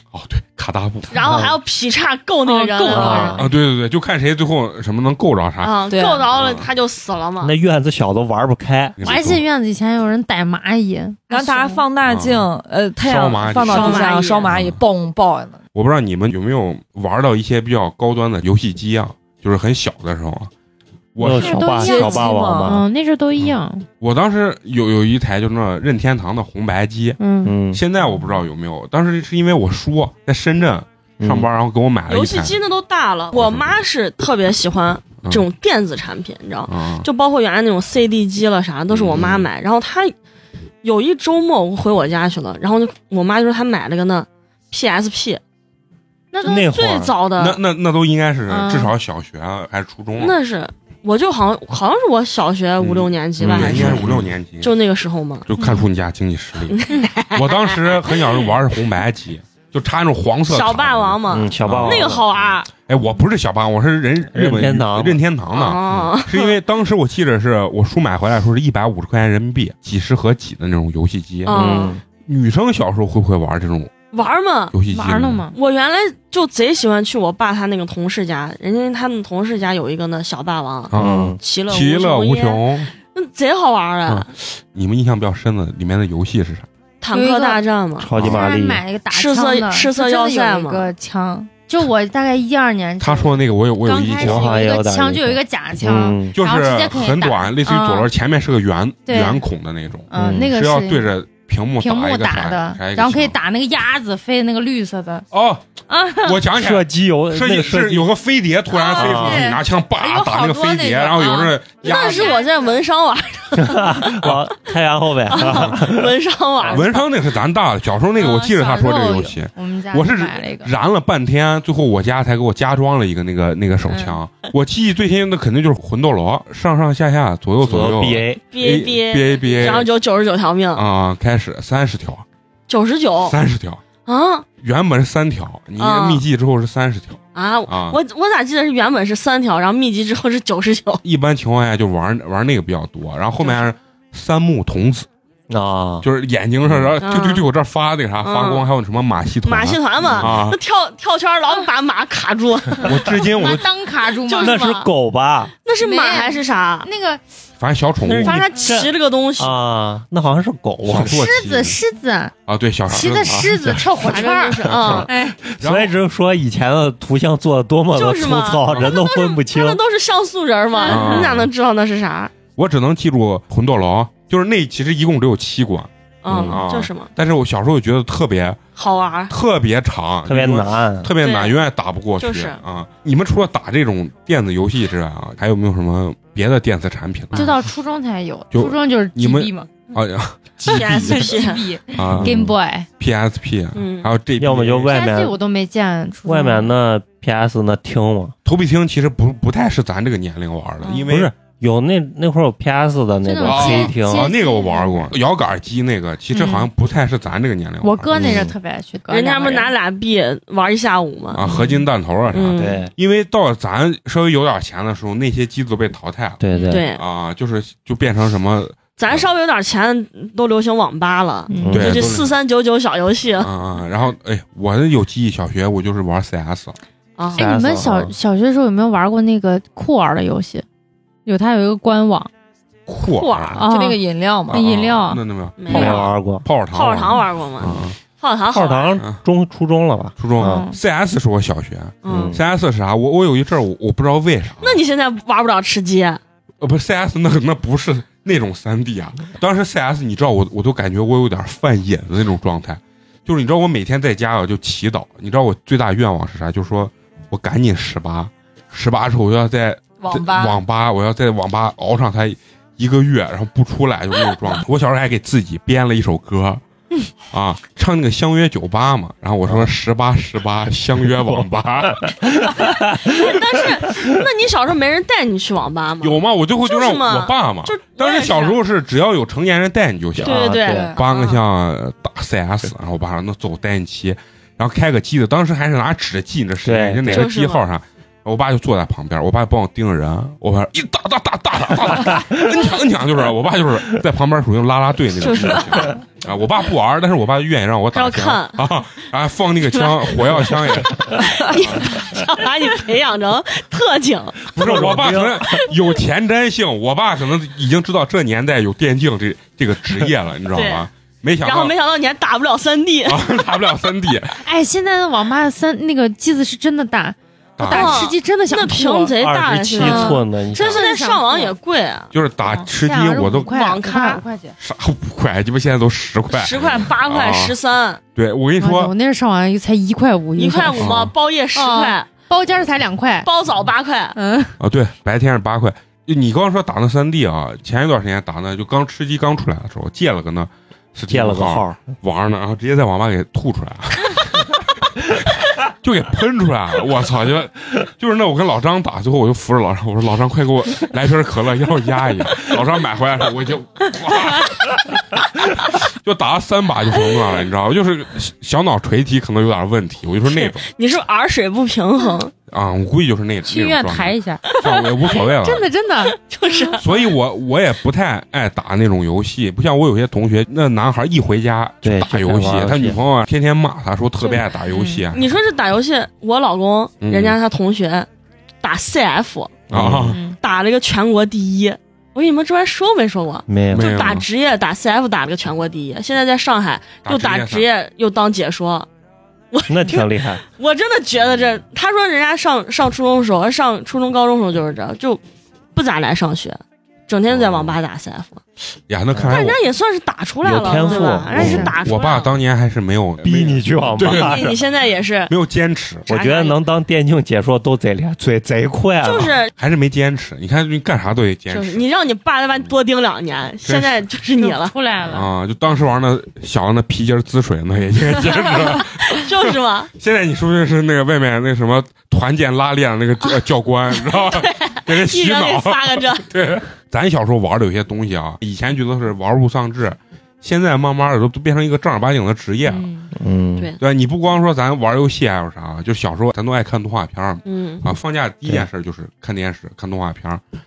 对，卡大步然后还要劈叉够那个哦人够那个人啊，对对对，就看谁最后什么能够着啥。啊，对够着了嗯他就死了嘛那。院子小的玩不开，我还记得院子以前有人逮蚂蚁，然后大家放大镜，呃，太嗯烧阳蚂蚁放到地烧蚂下蚁烧蚂蚁，嗯嘣爆呢。我不知道你们有没有玩到一些比较高端的游戏机啊，就是很小的时候啊。那我个小霸那都一小样霸王嘛，嗯，那阵儿都一样，我当时有有一台就是那任天堂的红白机，嗯，嗯，现在我不知道有没有。当时是因为我叔在深圳嗯上班，然后给我买了游一戏台。机那都大了，我妈是特别喜欢这嗯种电子产品，你知道吗。啊，就包括原来那种 CD 机了啥，都是我嗯妈买。然后她有一周末我回我家去了，然后就我妈就说她买了个那 PSP，那都那是会儿最早那的，那那都应该是嗯至少小学啊还是初中了，那是我就好像好像是我小学五六年级吧，嗯还应该是是五六年级，就那个时候嘛。就看出你家经济实力。嗯我当时很小就玩的是红白机，就插那种黄色小霸卡王嘛，嗯，小霸王那个好玩儿哎，我不是小霸王，我是人日本任天堂任天堂的。啊！是因为当时我记着是我叔买回来的时候是一百五十块钱人民币，几十合几的那种游戏机。嗯嗯，女生小时候会不会玩这种 玩儿嘛。游戏机？玩了？吗？我原来就贼喜欢去我爸他那个同事家，人家他们同事家有一个那小霸王，嗯啊，其乐其乐无无烟，穷。那贼好玩儿嗯的，你们印象比较深的里面的游戏是啥？坦有一克个大战嘛。超级我玛还丽，买了个打赤色枪的，赤色就真的要塞有一嘛个枪，就我大概一二年级，他说那个我有我有刚印开始象，我好像有也一有个点枪，印就有一个假枪，嗯，就然后是直接可以很打嗯短，类似于左轮，前面是个圆对圆孔的那种，嗯，嗯那个是要是对着屏幕屏幕一个啥打的啥一，个然后可以墙打那啊个鸭子飞的那个绿色的哦，我讲起来射了。击游设那计个射是击有个飞碟突然飞出去，啊你拿枪哎叭有打那好个多飞那碟，种然后有啊人压那是我在文商玩，啊 往太阳后面，啊 文商玩，文商那个是咱大的，小时候那个我记着他说这个游戏，我们家我是买了一个，燃了半天，最后我家才给我加装了一个那个那个手枪。我记忆最深的肯定就是魂斗罗，上上下下左右左 右 B A B A B B A A， B A B 然后 A 就九十九条命，啊，开始三十条，九十九三十条，啊原本是三条，你哦啊秘籍之后是三十条啊！啊。我我咋记得是原本是三条，然后秘籍之后是九十 九，一般情况下就玩玩那个比较多，然后后面是三木童子，啊，就是眼睛上，然后嗯就就就我这儿发那个啥发光，嗯还有什么马戏团，马戏团嘛，啊那，跳跳圈儿老把马卡住， 我至今 我把都裆卡住吗？那是狗吧？那是马没还是啥？那个反正小宠那是 物你反正他骑着个东西，啊，那好像是狗，小 坐狮子，狮子啊，对小骑孩的子啊狮子跳火反圈正儿就，是 啊，哎，然后所以只是说以前的图像做的多么的就是粗嘛糙，人都分不清他。们都是像素人嘛，啊你咋能知道那是啥？我只能记住魂斗罗，就是那其实一共只有七关，嗯，啊就是嘛，但是我小时候觉得特别好玩 儿。特别长，特别就是嗯难，特别难，对永远打不过去、就是啊！你们除了打这种电子游戏之外啊，还有没有什么别的电子产品？就到初中才有，就初中就是你们 GB 嘛 啊呀 PSP， ，GB 啊 Game Boy、 PSP，嗯啊还，有这，要么就外 PSP 面我都没见，初中外面那 PS 那厅嘛，投币厅，其实不不太是咱这个年龄玩的，嗯因不为是有那那会儿有 PS 的那真种的吗黑厅，其啊哦实，那个我玩过，摇杆机那个，其实好像不太是咱这个年龄玩的。嗯我哥嗯那阵特别爱去，哥人家两不个是拿俩币玩一下午嘛？啊，合金弹头啊啥的，嗯，对因为到了咱稍微有点钱的时候，那些机子被淘汰了对对，对，啊，就是就变成什么咱稍微有点钱都流行网吧了，嗯对就这都四三九九小游戏啊啊，然后哎，我的有记忆，小学我就是玩 CS 啊，哎，你们 CS 小啊小学的时候有没有玩过那个酷玩的游戏？有，它有一个官网酷酷玩玩啊，就哦那个饮料嘛啊，饮料啊那那没有没没有玩过。泡泡糖泡泡糖玩过啊吗？啊，泡泡糖好泡玩，啊糖中初中了吧？初中啊嗯 CS 是我小学嗯嗯， ，CS 是啥？我我有一阵儿我我不知道为啥，那你现在玩不了吃鸡，呃不是 CS 那那不是那种三 D 啊，当时 CS 你知道我我都感觉我有点犯瘾的那种状态，就是你知道我每天在家啊就祈祷，你知道我最大愿望是啥？就是说我赶紧十八，十八之后我要在网吧在网吧，我要在网吧熬上它一个月，然后不出来，就那种状态。我小时候还给自己编了一首歌，啊，唱那个《相约酒吧》嘛，然后我说十八十八相约网吧那你小时候没人带你去网吧吗？有吗？我最后就让我爸嘛，就我当也时是小时候是只要有成年人带你就行，对嗯对啊搬个像打 CS，然后我爸说那走带你骑，然后开个机子，当时还是拿纸记着时间，对就哪个就是机号上。我爸就坐在旁边，我爸帮我盯着人，我爸一打打打打打打 打，摁抢摁抢就是，我爸就是在旁边属于拉拉队那种就是啊。我爸不玩，但是我爸愿意让我打 让枪看啊啊，放那个枪火药枪也 哎把你培养成特警，不是，我爸可能有前瞻性，我爸可能已经知道这年代有电竞这这个职业了，你知道吗？没想然后到没想到你还打不了三 D，啊，打不了三 D，哎，现在的网吧三那个机子是真的大，啊我打吃鸡真的想那吐啊屏贼哎大二呀，十七现在寸的，你想真是在上网也贵啊，就是打吃鸡下午我都五块网咖五块钱。啥五块，鸡巴现在都十块。十块、八块、啊十三、对我跟你哇塞说我，那时候上网才一块五，一块小时五嘛，啊包夜十啊块，包间儿才两块。包早八块，嗯，啊，对，白天是八块。就你刚刚说打那三 D 啊，前一段时间打那就刚吃鸡刚出来的时候，借了个那 Steam 借了个号，号，玩呢，然后直接在网吧给吐出来了， 就给喷出来了。我操！就就是那我跟老张打，最后我就扶着老张，我说老张快给我来瓶可乐，要压一压。老张买回来的时候我就哇， 就打了三把就红了，你知道吗？就是小脑垂体可能有点问题，我就说那种你是不是耳水不平衡？ 啊，我估计就是那那种去医院状抬态，啊一下，算我也无所 谓了。真的真的，就是 所以我我也不太爱打那种游戏，不像我有些同学，那男孩一回家就对打就游戏在玩游，戏他女朋友啊天天骂他，说特别爱打游戏啊你说这打游戏，我老公嗯人家他同学打 CF 啊，打了一个全国第一，我给你们之前说没说过？没有没有打职业打 CF 打了个全国第一，现在在上海又打职业业又当解说，那挺厉害。我真的觉得这，他说人家上上初中的时候，上初中高中的时候就是这，就不咋来上学，整天就在网哦吧打 CF，哎呀，那看但来人家我也算是打出来有了，天对赋吧？人家是嗯打出来了。我爸当年还是 没有逼你去网吧对。你你现在也 是，没有坚持， 我觉得能当电竞解说都贼厉害，嘴贼快了。就是还是没坚持。你看，你干啥都得坚就是持你让你爸他妈多盯两年，是现在嗯就是你了，出来了，啊！就当时玩那小的那皮筋儿滋水那也坚持 了。就是 嘛。现在你说的是那个外面那什么团建拉练的那个教教官，你知道 吧？给人一洗人给脑。发个这，对， 咱小时候玩的有些东西啊，以前觉得是玩物丧志，现在慢慢的都都变成一个正儿八经的职业了。嗯，嗯，对对，你不光说咱玩游戏啊还有啥，就小时候咱都爱看动画片儿嘛。 嗯，啊，放假第一件事就是看电视、看动画片儿。